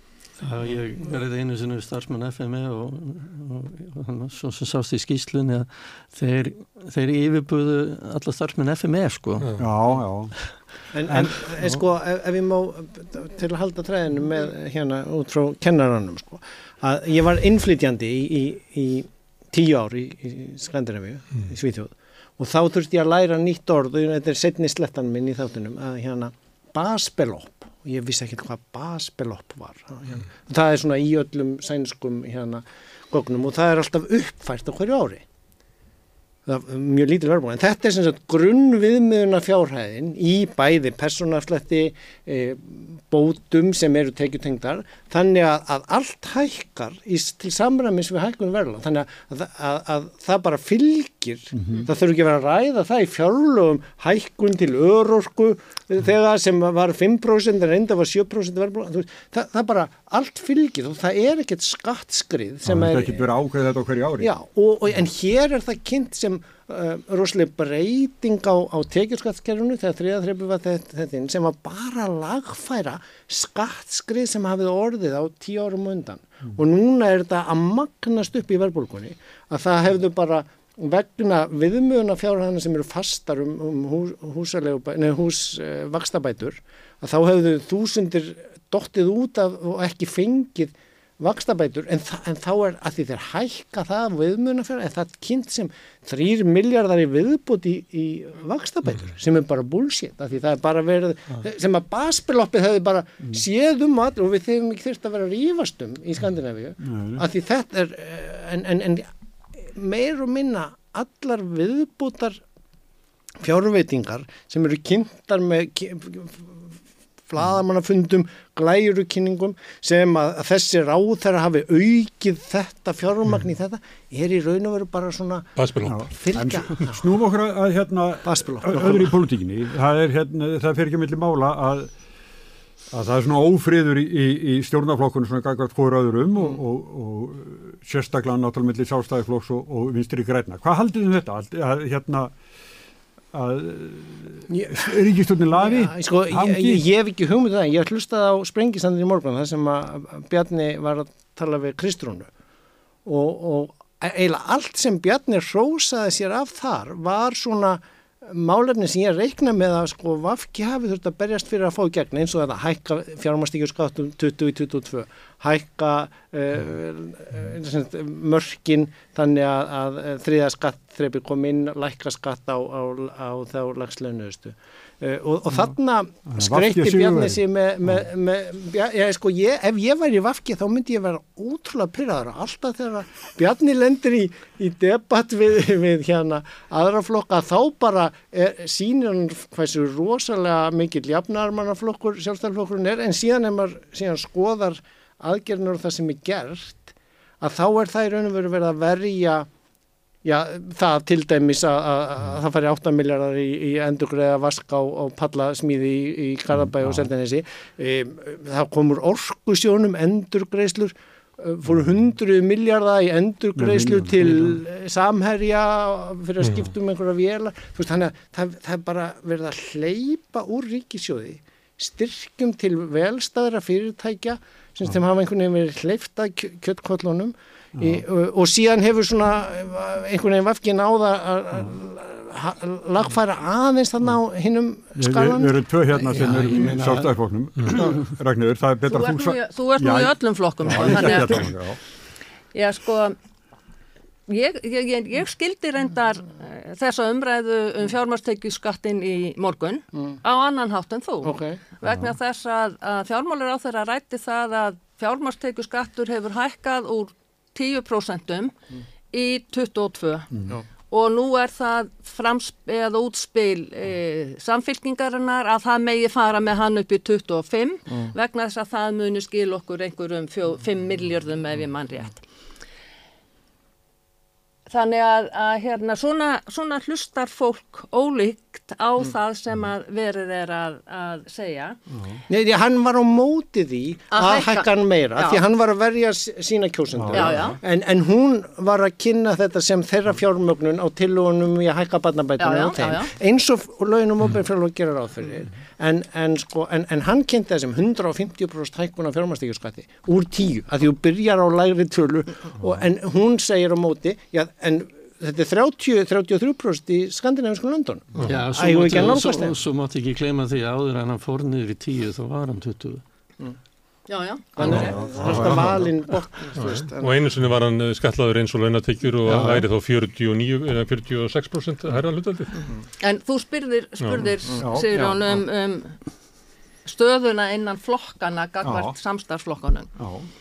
Það ég verið einu sinu starfsmann FME og, og, og svo sem sást í skýslunni að þeir, þeir yfirbuðu alla starfsmann FME sko. Já, já. En, en, en sko, ef, ef ég má til að halda træðinu með hérna út frá kennaranum sko, að ég var innflytjandi í, í, í tíu ár í, í Skandinavíu, mm. í Svíþjóð og þá þurfti ég að læra nýtt orð og þetta er setni slettan minn í þáttunum að hérna basbelopp og ég vissi ekki hvað basbelopp var hérna. það er svona í öllum sænskum hérna gognum og það er alltaf uppfært á hverju ári mjög lítil verðbúin en þetta er sem sagt grunn viðmiðuna fjárhæðin í bæði personafslætti e, bótum sem eru tekjutengdar þannig að, að allt hækkar í, til samræmis við hækkun verðla þannig að, að, að það bara fylgir. Mm -hmm. það þurfi ekki verið að ræða það í fjárlögum hækkun til örorku mm -hmm. þegar sem var 5% en reynda var 7% verðbúin það, það bara allt fylgir. Og það er ekkert skattskrið sem það er ekki verið ákveð þetta á hverju ári. Já, og, og, en hér er það kynnt sem uh, rosalega breyting á, á tekjurskattskerfunu þegar þriðaþreifu var þetta sem var bara lagfæra skattskrið sem hafið orðið á tíu árum undan mm. og núna er þetta að magnast upp í verðbólkunni að það hefðu bara vegna viðmjöna fjárhæðana sem eru fastar um, um hús, húsvakstabætur uh, að þá hefðu þúsundir dottið út af og ekki fengið vakstabætur en, en þá er að því þeir hækka það viðmunafjara en það kynnt sem þrýr miljardar í viðbúti í, í vakstabætur mm. sem er bara bullshit að því það er bara verið ah. sem að basbeloppið hefur bara mm. séð um allir og við þurfum ekki þurft að vera rífastum í Skandinavíu mm. að því þetta er en, en, en meir og minna allar viðbútar fjárveitingar sem eru kynntar með flaðamannafundum, glæjurukynningum sem að, þessi ráð þeirra hafi aukið þetta fjármagn í mm. þetta er í raun og veru bara svona fylgja. Snúm okkur að hérna öðru í politíkinni, það er hérna, það fer ekki millir mála að að það er svona ófriður í, í, í stjórnaflokkunum svona gagart hóra öðrum og, mm. og, og sérstaklega náttúrulega millir sjálfstæðiflokks og, og vinstri græna. Hvað haldið um þetta? Að, hérna að ríkistöldin lafi ja, sko, ég, ég, ég hef ekki hugmyndið um það ég hlustaði á sprengisandir í morgun þar sem að Bjarni var að tala við Kristrúnu. Og, og eiginlega allt sem Bjarni rósaði sér af þar var svona málefni sem ég reikna með að sko Vafki hafi þurft að berjast fyrir að fá í gegn eins og þetta hækka fjármastíkjurskattum 20 í 22, hækka uh, mörkin þannig að, að þriða skattþreipir kom inn, lækka skatt á, á, á þá lagslaunuðustu. Uh, og, og þarna skreitti Bjarni sér með, með, með já, sko, ég, ef ég væri í Vafki þá myndi ég vera útrúlega pyrraðar alltaf þegar Bjarni lendir í, í debatt við, við hérna aðra flokka þá bara sínir hann hversu rosalega mikil jafnarmannaflokkur sjálfstæðarflokkurinn er en síðan ef maður síðan skoðar aðgerðinu og það sem er gert að þá er það í raun og veru verið að verja Já, það til dæmis að, að, að það fari 8 miljardar í, í endurgreða vask á, á pallasmíði í, í Karabæ og Seldanesi. E, það komur orkusjónum endurgreislur, e, fóru 100 miljardar í endurgreislu til samherja fyrir að skiptum einhverja vélar. Veist, þannig að það, það er bara verið að hleypa úr ríkisjóði, styrkjum til velstaðra fyrirtækja sem þeim hafa einhvern veginn verið hleyfta kjöttkollunum Í, og, og síðan hefur svona einhvern veginn vafkin á það að lagfæra aðeins þarna á hinnum skalan Við erum tvö hérna sem erum í sástæðifloknum Ragnir, það er betra þú Þú, þú ert nú í öllum flokkum Já, sko ég, ég, ég skildi reyndar eh, þessa umræðu um fjármástekjuskattin í morgun mm. á annan hátt en þú okay. vegna þess að, að fjármálur á þeirra rætti það að fjármástekjuskattur hefur hækkað úr 10% mm. í 22 mm. og nú er það framspil útspil e, samfylkingarinnar að það megi fara með hann upp í 25 mm. vegna þess að það muni skil okkur einhverjum 5 miljardum ef ég mann rétt. Þannig að, að hérna, svona, svona hlustar fólk ólíkt á mm. það sem að verið er að, að segja. Nei, því hann var á móti því að, að hækka hann meira, já. því hann var að verja sína kjósendur. En, en hún var að kynna þetta sem þeirra fjármögnun á tilunum í að hækka barnabætunum á þeim, eins og löginum óbyrgfjárlók gerir áfyrir. Mm. En, en, sko, en hann kynnti þessum 150% hækkun af fjármæstíkjaskatti úr tíu, að því hún byrjar á læri tölu, og, en hún segir á móti, já, en þetta er 30-33% í skandinavisku London Já, svo, svo mátti ekki klema því áður en hann fór niður í 10 þá var hann 20 mm. Já, já. Þannig að valin bort Og einu sinni var hann eh, skallaður eins og launatekjur og það væri þá 49 eða 46% herra hlutaldið mm. En þú spyrðir, spurðir Sigrun um, um stöðuna innan flokkana gagvart samstarflokkanum